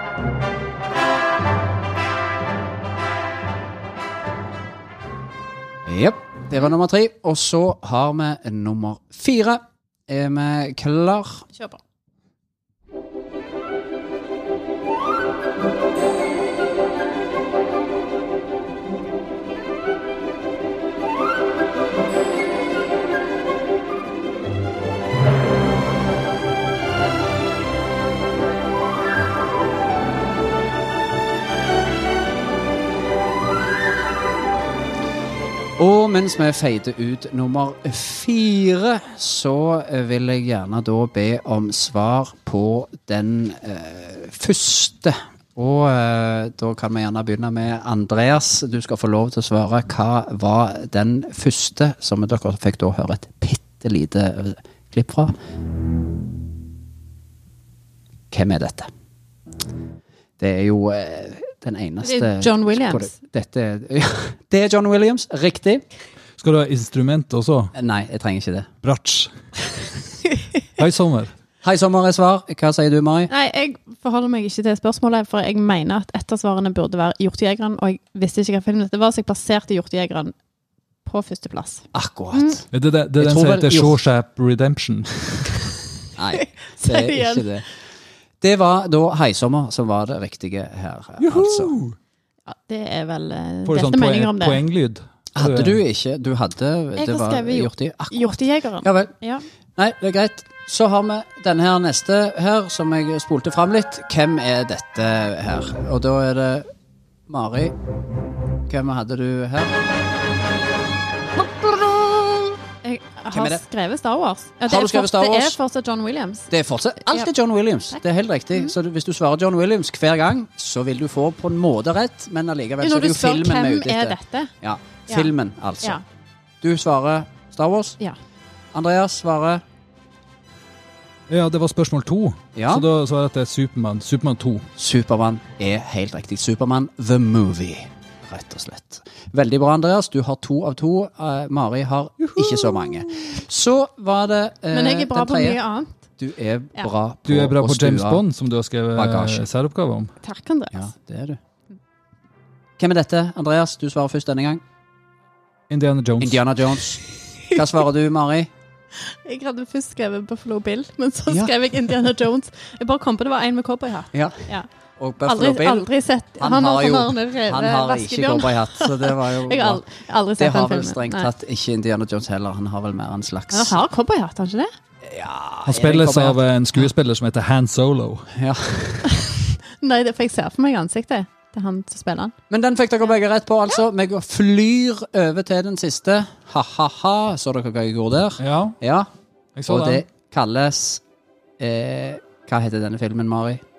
Jepp. Det var nummer tre. Og så har vi nummer eh, fire. Er vi klar? Kjør på. Og mens vi feider ut nummer fire, så eh, vil jeg gjerne da be om svar på den eh, første. Og eh, da kan vi gjerne begynne med Andreas. Du skal få lov til å svare. Hva var den første som dere fikk da høre et bitte lite eh, klipp fra? Hvem er dette? Det er jo eh, den eneste Det er John Williams. Dette er, det er John Williams, riktig. Skal du ha instrument også? Nei, jeg trenger ikke det. Bratsj. Hei, sommer. Hei, sommer er svar. Hva sier du, Mari? Nei, jeg forholder meg ikke til spørsmålet, for jeg mener at et av svarene burde være Hjortejegeren, og jeg visste ikke hva film dette var, så jeg plasserte Hjortejegeren på førsteplass. Akkurat. Er det, det, det er Jeg den tror som vel- heter jo. Shawshap Redemption? Nei, Si det er igjen. ikke det. Det var da Heisommer som var det riktige her, altså. Ja, det er vel eh, Får du delte sånn poeng, meninger om det. poenglyd? Hadde du ikke Du hadde Jeg Det har var skrevet jo- gjort i Akkurat. Hjortejegeren. Ja vel. Ja. Nei, det er greit. Så har vi denne her neste her, som jeg spolte fram litt. Hvem er dette her? Og da er det Mari. Hvem hadde du her? Jeg Hvem er har det? skrevet Star Wars. Ja, det er Har du skrevet Star fortsatt- Det Wars? er fortsatt John Williams. Det er fortsatt Alt er John Williams. Det er helt riktig. Mhm. Så du- hvis du svarer John Williams hver gang, så vil du få på en måte rett, men allikevel så er Når du det jo spør filmen vi er hvem ute er etter. dette Ja. Ja. Filmen, altså. Ja. Du svarer Star Wars. ja. Andreas svarer Ja, det var spørsmål to. Ja. Så da svarer jeg at det er Supermann. Supermann 2. Supermann er helt riktig. Supermann the movie, rett og slett. Veldig bra, Andreas. Du har to av to. Eh, Mari har ikke så mange. Så var det eh, Men jeg er bra den på tredje. mye annet. Du er Ja. bra på Du er bra å på James stue. Bond, som du har skrevet Bagasje. eh, særoppgave om. Takk, Andreas. Ja, det er du. Hvem er dette? Andreas, du svarer først denne gang. Indiana Jones. Indiana Jones. Hva svarer du, Mari? Jeg hadde først skrevet Buffalo Bill, men så Ja. skrev jeg Indiana Jones. Jeg bare kom på det var en med cowboyhatt. Ja. Ja. Og Aldri, Buffalo Bill. aldri sett Han har jo sånn der, eh, Han har ikke vaskebjørn. cowboyhatt, så det var jo Jeg har aldri, aldri Det sett den har vel filmen. strengt Nei. tatt ikke Indiana Jones heller. Han har vel mer en slags Han har cowboyhatt, har han ikke det? Han spilles av eh, en skuespiller som heter Han Solo. ja. Nei, det, for jeg ser for meg ansiktet til han som spiller han. Men den fikk dere begge rett på, altså. Vi går- flyr over til den siste. Ha-ha-ha. Så dere hva jeg gjorde der? Ja, Ja. jeg så Og den. det kalles eh, Hva heter denne filmen, Mari?